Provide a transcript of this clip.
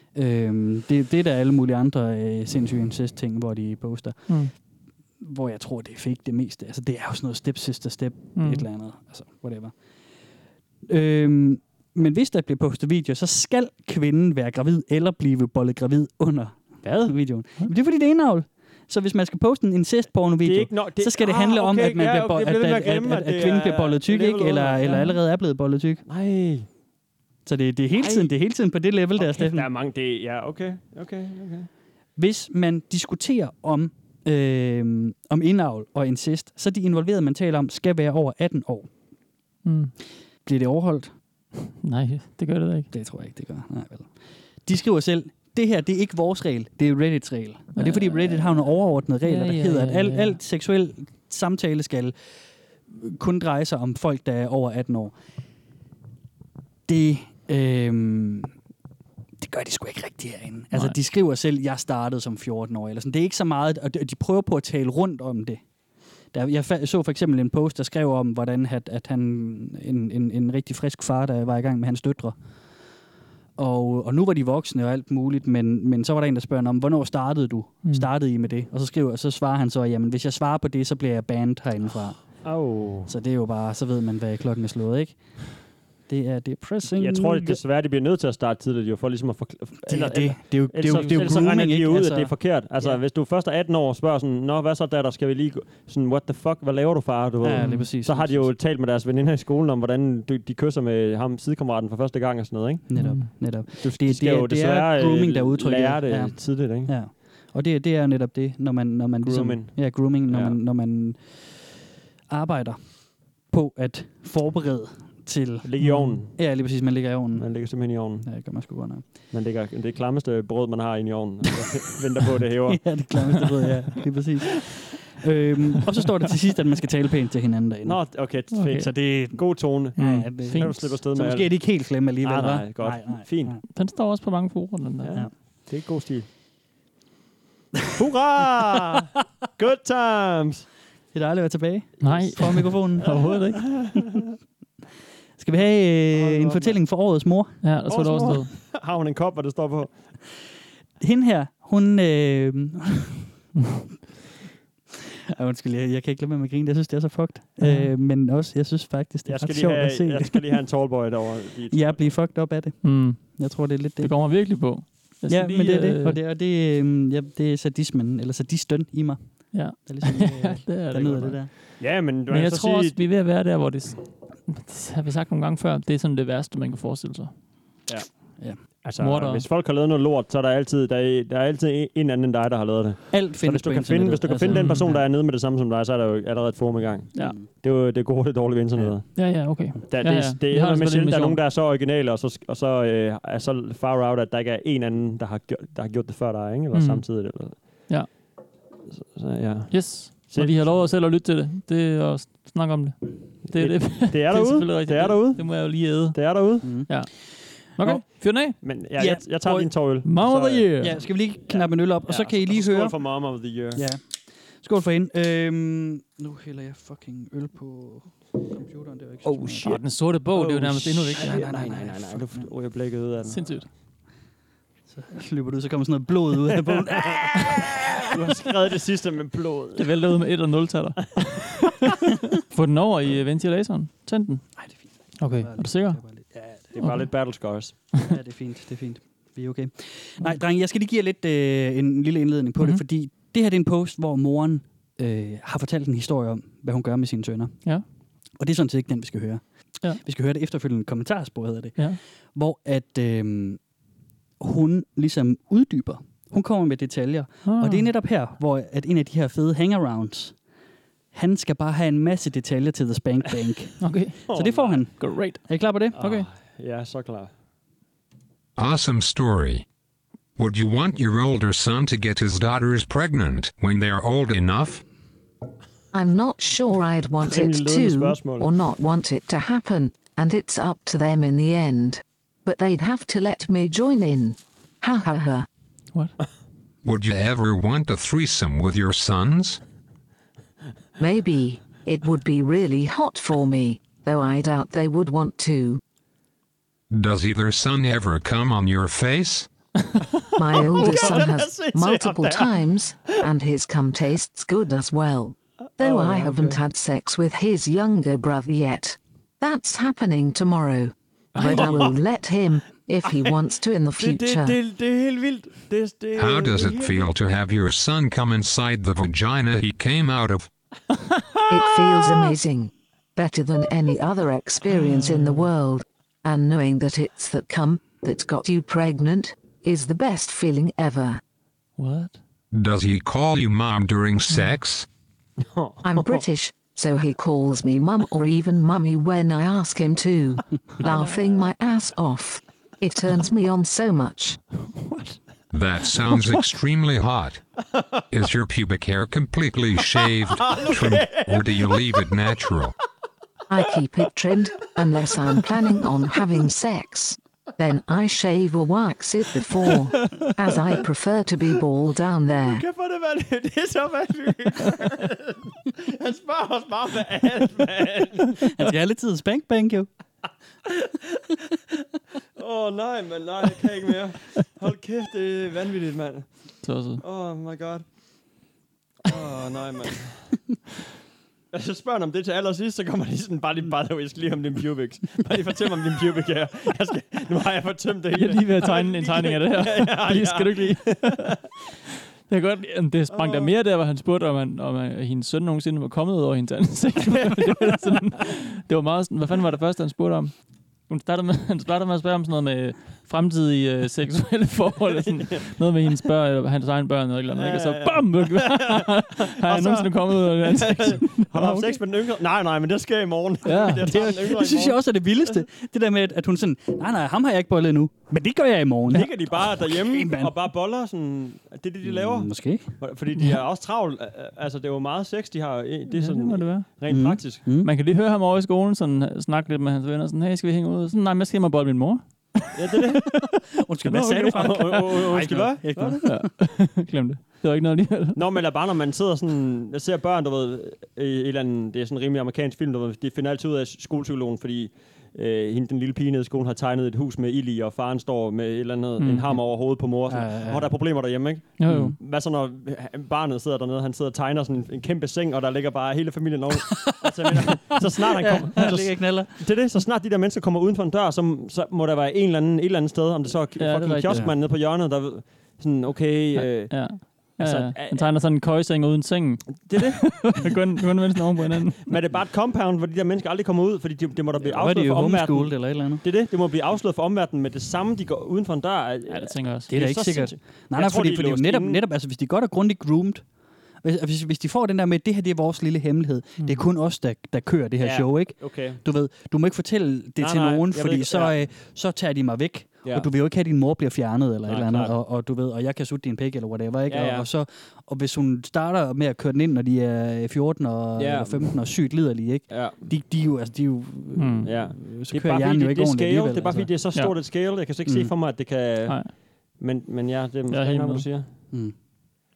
Øhm, det, det er der alle mulige andre øh, sindssyge incest-ting, hvor de poster. Mm. Hvor jeg tror, det er fake det meste. Altså, det er jo sådan noget step-sister-step Mm. mm. et eller andet. Altså, whatever. Øhm, men hvis der bliver postet video, så skal kvinden være gravid eller blive bollet gravid under Hvad? videoen. Men det er fordi, det er indavl. Så hvis man skal poste en incest porno Det er video ikke nok. så skal det handle om, at, man ja, bliver bo- okay, at, jeg ved, at, jeg at, glemmer, at, det at kvinden bliver er bollet tyk, level ikke? Eller, under, eller ja. allerede er blevet bollet tyk. Nej. Så det, det, er hele Ej. tiden, det er hele tiden på det level der, Okay, Steffen. der er mange, det ja, okay, okay, okay. hvis man diskuterer om, øh, om indavl og incest, så de involverede, man taler om, skal være over 18 år. Mm. Bliver det overholdt? Nej, det gør det da ikke. Det tror jeg ikke, det gør. Nej, vel. De skriver selv, det her, det er ikke vores regel, det er Reddits regel. Og det er fordi Reddit har nogle overordnede regler, Ja, der ja, hedder, at ja, al, ja. alt seksuel samtale skal kun dreje sig om folk, der er over 18 år. Det, øh, det gør de sgu ikke rigtigt herinde. Altså, Nej. de skriver selv, jeg startede som 14 år. Eller sådan. Det er ikke så meget, og de de prøver på at tale rundt om det. Der, jeg fa- så for eksempel en post, der skrev om, hvordan at, at han, en, en, en rigtig frisk far, der var i gang med hans døtre. Og, og nu var de voksne og alt muligt, men, men så var der en, der spørger om, hvornår startede du? Mm. Startede I med det? Og så, skriver, så svarer han så, jamen hvis jeg svarer på det, så bliver jeg banned herindefra. Au. Så det er jo bare, så ved man, hvad klokken er slået, ikke? Det er depressing. Jeg tror det desværre, de bliver nødt til at starte tidligt, jo, for ligesom at forklare. det er det. Det er jo, det er Ellers, jo, så- det er jo ellers så regner grooming, de ikke? jo ud, altså, Altså, at det er forkert. Altså, Ja. hvis du først er 18 år og spørger sådan, Nå, hvad så, datter, skal vi lige... gå-" Sådan, what the fuck, hvad laver du, far? Du Ja, ved. mm. det er præcis. Så har de jo talt med deres veninder i skolen om, hvordan de, de kysser med ham, sidekammeraten, for første gang og sådan noget, ikke? Mm. Netop, netop. Du det er- skal det jo er desværre, øh, grooming, der er udtrykket. Lære det Ja. tidligt, ikke? Ja. Og det, det er jo netop det, når man... Når man Grooming. Ligesom, ja, grooming, når, Ja. ja. Man, når man arbejder på at forberede til... Ligge i ovnen. Ja, lige præcis, man ligger i ovnen. Man ligger simpelthen i ovnen. Ja, det gør man sgu godt nok. Man ligger det klammeste brød, man har inde i ovnen. og så venter Altså, på, at det hæver. ja, det klammeste brød, ja. Lige præcis. øhm, og så står der til sidst, at man skal tale pænt til hinanden derinde. Nå, okay, Okay. fint. Så det er... God tone. Ja, Mm. ja, det- Kan du slippe afsted Så med måske er de ikke helt slemme alligevel, Nej, nej, hva'? godt. Nej, nej. Fint. Den står også på mange forer, den der. Ja. Det er god stil. Hurra! Good times! Det er dejligt at være tilbage. Nej. For mikrofonen. Overhovedet ikke. Skal vi have øh, en fortælling for årets mor? Ja, der tror Årets der også mor. noget. Har hun en kop, hvor det står på? Hende her, hun... Øh... Ej, undskyld, jeg, jeg kan ikke lade være med at grine. Jeg synes, det er så fucked. Ja. Øh, men også, jeg synes faktisk, det Jeg er ret skal, lige sjovt have, at se jeg det. skal lige have en tallboy derovre. Lige et- Jeg bliver fucked op af det. Mm. Jeg tror, det er lidt det. Det kommer virkelig på. Jeg skal Ja, men det er det. øh, Og det, og det, øh, ja, det er sadismen, eller sadistøn i mig. Ja. Der ligesom, øh, ja, det er der det. nyder godt nok. det der. Ja, men du Men kan jeg så tror sige... også, vi er ved at være der, hvor det, s- det har vi sagt nogle gange før, det er sådan det værste, man kan forestille sig. altså, mordere. hvis folk har lavet noget lort, så er der altid, der er, der er altid en- en anden end dig, der har lavet det. Alt Så findes hvis du på kan finde, internettet. hvis du kan finde den mm, person, der ja. er nede med det samme som dig, så er der jo allerede et forum i gang. Ja. Det er jo det gode og det dårlige ved internettet. Ja, ja, okay. Der, Ja, det, ja. er- det Vi er har altså noget med selvfølgelig en sjældent, der er nogen, mission. der er så originale, og så, og så øh, er så far out, at der ikke er en anden, der har gjort, der har gjort det før dig, ikke? Eller Mm. samtidig. Eller. Ja. Så, så, ja. Yes. Se. Så vi har lov at selv at lytte til det. Det er at snakke om det. Det er det. Det er derude. selvfølgelig rigtigt. Det er derude. Det må jeg jo lige æde. Det er derude. Mhm. Okay, Nå. fyr den af. Men ja, øh, Ja, jeg, jeg tager prøv- din tårøl. Mom of the year. Ja, skal vi lige knappe en øl op, og så kan I lige høre... Skål for Mom of the Year. Ja. Skål for hende. Øhm, nu hælder jeg fucking øl på computeren. Det var ikke oh, Åh, Ah, den sorte bog, det er jo nærmest endnu vigtigere. Nej, nej, nej, nej, nej. Du ryger blækket ud af den. Sindssygt. Så løber du ud, så kommer sådan noget blod ud af bogen. Du har skrevet det sidste med blod. Det vælter ud med 1 og 0 taler. Få den over i øh, ventilatoren. Tænd den. Nej, det er fint. Okay. Er du sikker? Det er bare lidt- Ja, Det er bare lidt battle scars. ja, det er fint. Det er fint. Vi er okay. Nej, dreng, jeg skal lige give jer lidt øh, en lille indledning på mm-hmm. Mm. Mhm. det, fordi det her det er en post, hvor moren øh, har fortalt en historie om, hvad hun gør med sine sønner. Ja. Og det er sådan set ikke den, vi skal høre. Ja. Vi skal høre det efterfølgende kommentarspor, hedder det. Ja. Hvor at øh, hun ligesom uddyber. Hun kommer med detaljer, Ah. Og det er netop her, hvor at en af de her fede hangarounds, han skal bare have en masse detaljer til The Spank Bank. Okay. så det får han. Great. Er I klar på det? Okay. Ja, så klar. Awesome story. Would you want your older son to get his daughters pregnant when they're old enough? I'm not sure I'd want it Rimelig ledende to, spørgsmål. or not want it to happen, and it's up to them in the end. But they'd have to let me join in. Ha ha ha. What? Would you ever want a threesome with your sons? Maybe. It would be really hot for me, though I doubt they would want to. Does either son ever come on your face? My older son that's has it, multiple yeah. times, and his cum tastes good as well. Though I haven't had sex with his younger brother yet. That's happening tomorrow. But I will let him, if he wants to in the future. det, det er helt vildt. Det, det, How does it feel to have your son come inside the vagina he came out of? It feels amazing. Better than any other experience in the world. And knowing that it's that cum that got you pregnant is the best feeling ever. What? Does he call you mom during sex? I'm British, so he calls me mum or even mummy when I ask him to. laughing my ass off. It turns me on so much. That sounds extremely hot. Is your pubic hair completely shaved, trimmed, or do you leave it natural? I keep it trimmed, unless I'm planning on having sex. Then I shave or wax it before, as I prefer to be bald down there. Kæft, hvor er det vanvittigt. Det er så vanvittigt. Han spørger os bare med alt, mand. Han skal have lidt tid til Spank Bank, jo. Åh, oh, nej, men nej, jeg kan ikke mere. Hold kæft, det er vanvittigt, mand. Tosset. Oh my god. Åh, oh, nej, mand. Jeg så spørger han om det til allersidst, så kommer de sådan, bare lige, by the way, jeg skal lige om din pubics. Bare lige fortæl mig om din pubic her. Jeg skal, nu har jeg fortømt det Jeg hele. er lige ved at tegne en tegning af det her. ja, Det ja. skal du ikke lige. Det er godt, jamen, det sprang der mere der, hvor han spurgte, om, han, om øh, hendes søn nogensinde var kommet over hendes ansigt. det, var sådan, det var meget sådan, hvad fanden var det første, han spurgte om? Hun startede med, han startede med at spørge om sådan noget med, fremtidige øh, seksuelle forhold. Og sådan, noget med hendes børn, eller hans egen børn, eller et eller andet, ikke? og så bam! har jeg så- nogensinde kommet ud af det ansigt? Har du haft sex med den yngre? Nej, nej, men det sker i morgen. Ja, Jeg tager det, den yngre i det, det synes jeg morgen. også er det vildeste. Det der med, at- at hun sådan, nej, nej, ham har jeg ikke bollet endnu, men det gør jeg i morgen. Ligger de bare derhjemme og bare boller? Sådan, er det er det, de laver? Måske. Fordi de er også travlt. Altså, det er jo meget sex, de har. Det er sådan, det må det være. rent Mm. praktisk. Mm. Man kan lige høre ham over i skolen sådan, øh, snakke lidt med hans venner, sådan, hey, skal vi hænge ud? Sådan, nej, men jeg skal hjem og bolle min mor. Mm. Undskyld, hvad sagde du? Åh, åh, åh, Undskyld, Ej, hvad? ikke noget. Ja. Glem det. Det var ikke noget alligevel. Nå, men eller bare, når man sidder sådan... Jeg ser børn, der ved... øh, i Et eller andet, det er sådan en rimelig amerikansk film, der ved, de finder altid ud af skolepsykologen, fordi øh, hende, den lille pige nede i skolen har tegnet et hus med ild i, og faren står med et eller andet, Mm. mm. en hammer over hovedet på mor. Og sådan, Ja, ja, ja, ja. ja. der er problemer derhjemme, ikke? Mm. Jo, jo. Hvad så, når han- barnet sidder dernede, han sidder og tegner sådan en, en kæmpe seng, og der ligger bare hele familien over. altså, jeg mener, så snart han kommer... der ligger knaller. Det er det, så snart de der mennesker kommer uden for en dør, så, så må der være en eller anden, et eller andet sted, om det så er er ja, fucking rigtigt. kioskmand nede på hjørnet, der ved, sådan, okay, øh, Ja. ja. Altså, Altså, øh, han tegner sådan en køjseng uden sengen. det er det. kun, kun vende sådan oven på hinanden. Men er det bare et compound, hvor de der mennesker aldrig kommer ud, fordi det, det må da blive Var de afsløret jo for homeschooled omverdenen. eller et eller andet? Det er det. Det må blive afsløret for omverdenen med det samme, de går uden for en dør. Ja, det tænker jeg også. Det er da er ikke så sikkert. sindssygt. Nej, Jeg nej, tror, de fordi, er fordi låst netop, inde. netop, altså hvis de godt og grundigt groomed, hvis, altså, hvis, hvis de får den der med, det her det er vores lille hemmelighed, mm. det er kun os, der, der kører det her Ja. show, ikke? Okay. Du ved, du må ikke fortælle det Nej, til nej, nogen, jeg ved fordi ikke, så, ja. øh, så tager de mig væk, Ja. og du vil jo ikke have, at din mor bliver fjernet, eller Nej, et eller andet, klart. og, og, du ved, og jeg kan sutte din pik, eller whatever, ikke? Ja, Og- ja. Og, så, og hvis hun starter med at køre den ind, når de er 14 og, Ja. eller 15 og sygt liderlige, ikke? Ja. De, de, er jo, altså, de er jo, Mm. Ja. øh, så Det er kører bare hjernen fordi, jo det, ikke det er ordentligt scale. alligevel, altså. Det er bare fordi, det er så Ja. stort et scale. Jeg kan så ikke Mm. se for mig, at det kan... Nej, Men, men ja, det er Jeg er måske helt ikke nok, med. du siger. Mm.